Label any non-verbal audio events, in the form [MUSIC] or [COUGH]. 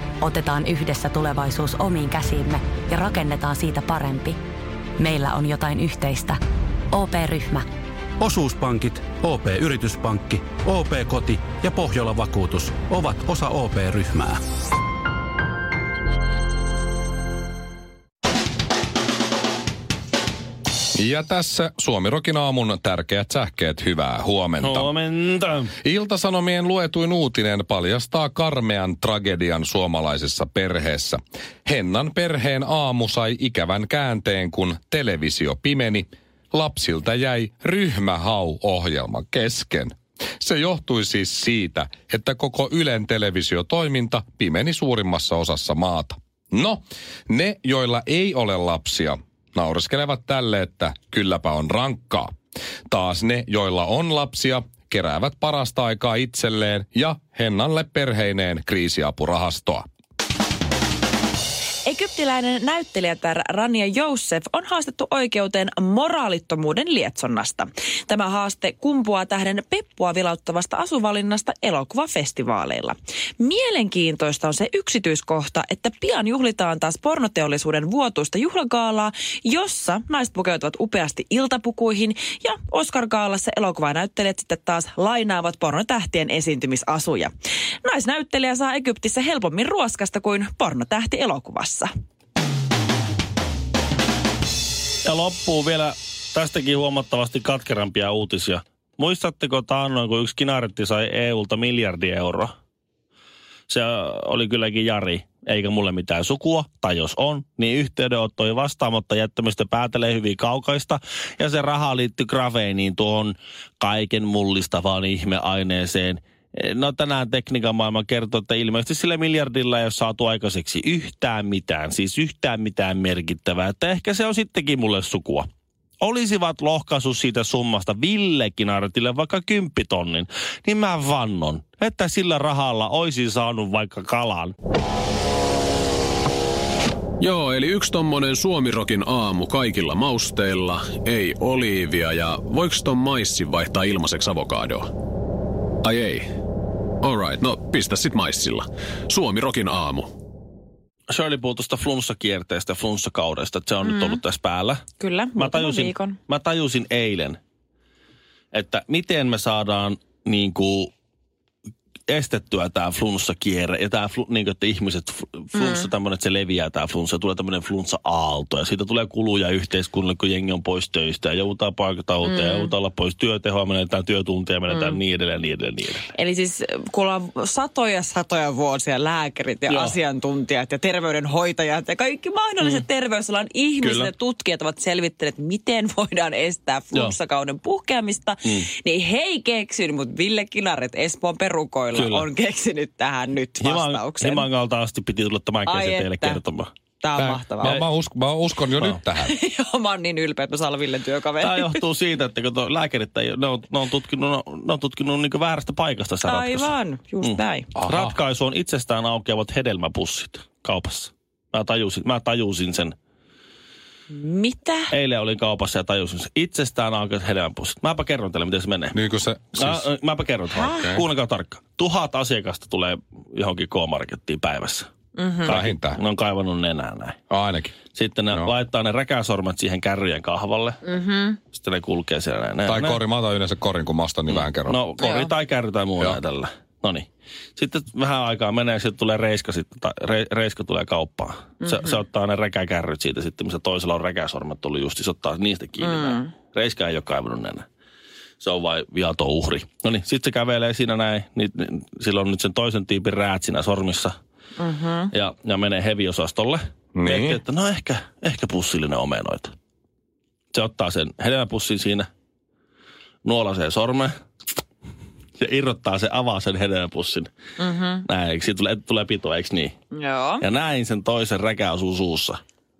Otetaan yhdessä tulevaisuus omiin käsiimme ja rakennetaan siitä parempi. Meillä on jotain yhteistä. OP-ryhmä. Osuuspankit, OP-yrityspankki, OP-koti ja Pohjola Vakuutus ovat osa OP-ryhmää. Ja tässä Suomirokin aamun tärkeät sähkeet. Hyvää huomenta. Huomenta. Iltasanomien luetuin uutinen paljastaa karmean tragedian suomalaisessa perheessä. Hennan perheen aamu sai ikävän käänteen, kun televisio pimeni. Lapsilta jäi ryhmähau-ohjelma kesken. Se johtui siis siitä, että koko Ylen televisiotoiminta pimeni suurimmassa osassa maata. No, ne, joilla ei ole lapsia, naureskelevat tälle, että kylläpä on rankkaa. Taas ne, joilla on lapsia, keräävät parasta aikaa itselleen ja Hennalle perheineen kriisiapurahastoa. Egyptiläinen näyttelijätär Rania Joussef on haastettu oikeuteen moraalittomuuden lietsonnasta. Tämä haaste kumpuaa tähden peppua vilauttavasta asuvalinnasta elokuvafestivaaleilla. Mielenkiintoista on se yksityiskohta, että pian juhlitaan taas pornoteollisuuden vuotuista juhlagaalaa, jossa naiset pukeutuvat upeasti iltapukuihin ja Oscar-gaalassa elokuvanäyttelijät sitten taas lainaavat pornotähtien esiintymisasuja. Naisnäyttelijä saa Egyptissä helpommin ruoskasta kuin pornotähti elokuvassa kanssa. Ja loppuu vielä tästäkin huomattavasti katkerampia uutisia. Muistatteko taannoin, kun yksi kinaretti sai EUlta miljardi euroa? Se oli kylläkin Jari, eikä mulle mitään sukua, tai jos on, niin yhteydenotto ei vastaamatta jättämistä päätelee hyvin kaukaista, ja se raha liittyy graveiniin tuohon kaiken mullistavaan ihmeaineeseen, No tänään tekniikan maailma kertoo, että ilmeisesti sillä miljardilla ei ole saatu aikaiseksi yhtään mitään, siis yhtään mitään merkittävää. Että ehkä se on sittenkin mulle sukua. Olisivat lohkaisu siitä summasta Ville Kinaretille vaikka kymppitonnin, niin mä vannon, että sillä rahalla olisi saanut vaikka kalan. Joo, eli yksi tommonen suomirokin aamu kaikilla mausteilla, ei oliivia ja voiko ton maissi vaihtaa ilmaiseksi avokadoa? Ai ei. Alright, no pistä sit maissilla. Suomi Rokin aamu. Shirley puhui tuosta flunssakierteestä ja flunssakaudesta, että se on mm. nyt ollut tässä päällä. Kyllä, mä tajusin, viikon. mä tajusin eilen, että miten me saadaan niin kuin, estettyä tämä flunssakierre ja tämä, flu, niin kuin, että ihmiset, flunssa mm. tämmöinen, että se leviää tämä flunssa, tulee tämmöinen flunssa-aalto ja siitä tulee kuluja yhteiskunnalle, kun jengi on pois töistä ja joudutaan paikatauteen mm. ja joudutaan olla pois työtehoa, menetään työtunteja, menetään mm. niin edelleen, niin edelleen, niin edelleen. Eli siis kuullaan satoja satoja vuosia lääkärit ja Joo. asiantuntijat ja terveydenhoitajat ja kaikki mahdolliset mm. terveysalan ihmiset Kyllä. ja tutkijat ovat selvittäneet, miten voidaan estää flunssakauden Joo. puhkeamista. Mm. Niin hei keksyn, mutta Ville Kinaret Espoon perukoilla Kyllä. on keksinyt tähän nyt vastauksen. Himan, Himangalta asti piti tulla tämä asia teille kertomaan. Tämä on Tää, mahtavaa. Mä, mä, uskon, mä uskon jo mä nyt tähän. [LAUGHS] Joo, mä oon niin ylpeä, että mä saan Villen työkaveri. Tämä johtuu siitä, että kun lääkärit ei, ne on, ne on tutkinut, ne on tutkinut niin väärästä paikasta sitä [LAUGHS] Aivan, just mm. näin. Aha. Ratkaisu on itsestään aukeavat hedelmäpussit kaupassa. Mä tajusin, mä tajusin sen. Mitä? Eilen olin kaupassa ja tajusin sen. Itsestään aukeat hedelmäpussit. Mäpä kerron teille, miten se menee. Niin kuin se... Siis... Mä, mäpä kerron teille. Okay. Kuunnelkaa tarkkaan. Tuhat asiakasta tulee johonkin K-markettiin päivässä. Mm-hmm. Vähintään. Ne on kaivannut nenää näin. Ainakin. Sitten ne no. laittaa ne räkäsormet siihen kärryjen kahvalle. Mm-hmm. Sitten ne kulkee siellä näin. Ne, tai ne... kori, mä otan yleensä korin, kun mä ostan, niin mm. vähän kerran. No kori Joo. tai kärry tai muu tällä. No niin. Sitten vähän aikaa menee, sitten tulee reiska, sitten, tai re, reiska tulee kauppaan. Mm-hmm. Se, se, ottaa ne räkäkärryt siitä sitten, missä toisella on räkäsormet ollut just, niin se ottaa niistä kiinni. Mm. Näin. Reiska ei ole kaivannut nenää se on vain viaton uhri. No niin, sitten se kävelee siinä näin, niin, niin, sillä on nyt sen toisen tiipin räät siinä sormissa. Mm-hmm. Ja, ja menee heviosastolle. Niin. Ehkä, että no ehkä, ehkä pussillinen omenoita. Se ottaa sen hedelmäpussin siinä, nuolasee sormen ja irrottaa se, avaa sen hedelmäpussin. Mm-hmm. Näin, eikö? Siitä tulee, tulee pito, eikö niin? Joo. Ja näin sen toisen räkä osuu suussa.